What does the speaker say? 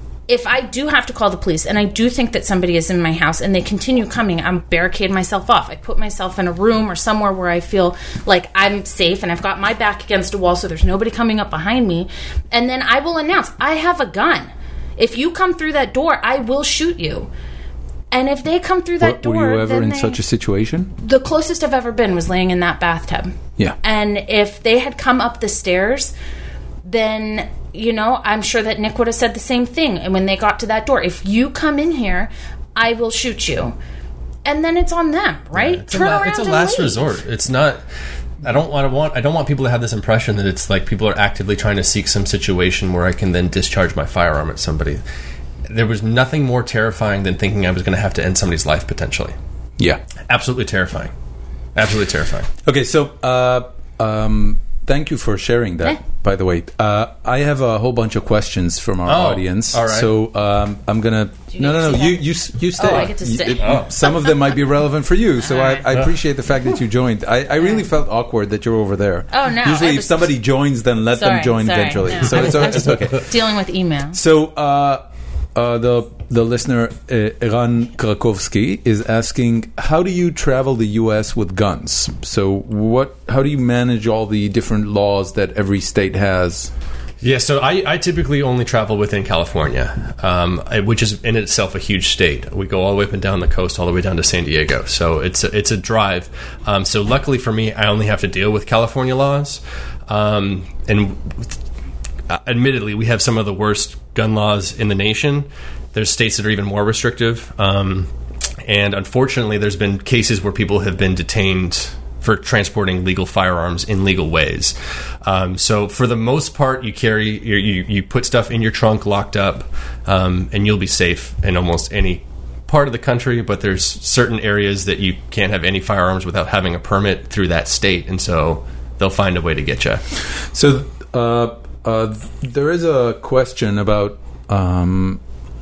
if I do have to call the police and I do think that somebody is in my house and they continue coming, I'm barricade myself off. I put myself in a room or somewhere where I feel like I'm safe and I've got my back against a wall so there's nobody coming up behind me. And then I will announce, I have a gun. If you come through that door, I will shoot you. And if they come through that Were- door, were you ever then in they- such a situation? the closest I've ever been was laying in that bathtub. Yeah. And if they had come up the stairs, then you know, I'm sure that Nick would have said the same thing. And when they got to that door, if you come in here, I will shoot you. And then it's on them, right? It's a, la- it's a and last leave. resort. It's not. I don't want to want. I don't want people to have this impression that it's like people are actively trying to seek some situation where I can then discharge my firearm at somebody. There was nothing more terrifying than thinking I was going to have to end somebody's life potentially. Yeah. Absolutely terrifying. Absolutely terrifying. Okay, so uh, um, thank you for sharing that. Eh. By the way, uh, I have a whole bunch of questions from our Oh, audience. all right. So um, I'm gonna. you No, get no, to no. see You, that? Oh, you, s- you stay. I get to You- stay. it- Oh. Some of them might be relevant for you, so I, I appreciate the fact that you joined. I, I really felt awkward that you're over there. Oh, no, Usually, I if was- somebody joins, then let Sorry, them join sorry, eventually. no. So I it's, was- I it's okay. Dealing with email. So uh, uh, the the listener uh, Iran Krakowski is asking, how do you travel the U.S. with guns? So what? How do you manage all the different laws that every state has? Yeah, so I, I typically only travel within California, um, I- which is in itself a huge state. We go all the way up and down the coast, all the way down to San Diego. So it's a, it's a drive. Um, so luckily for me, I only have to deal with California laws. Um, and uh, admittedly, we have some of the worst gun laws in the nation. There's states that are even more restrictive. Um, and unfortunately, there's been cases where people have been detained for transporting legal firearms in legal ways. Um, so, for the most part, you carry, you, you, you put stuff in your trunk locked up, um, and you'll be safe in almost any part of the country, but there's certain areas that you can't have any firearms without having a permit through that state. And so they'll find a way to get you. So uh, uh, there is a question about um,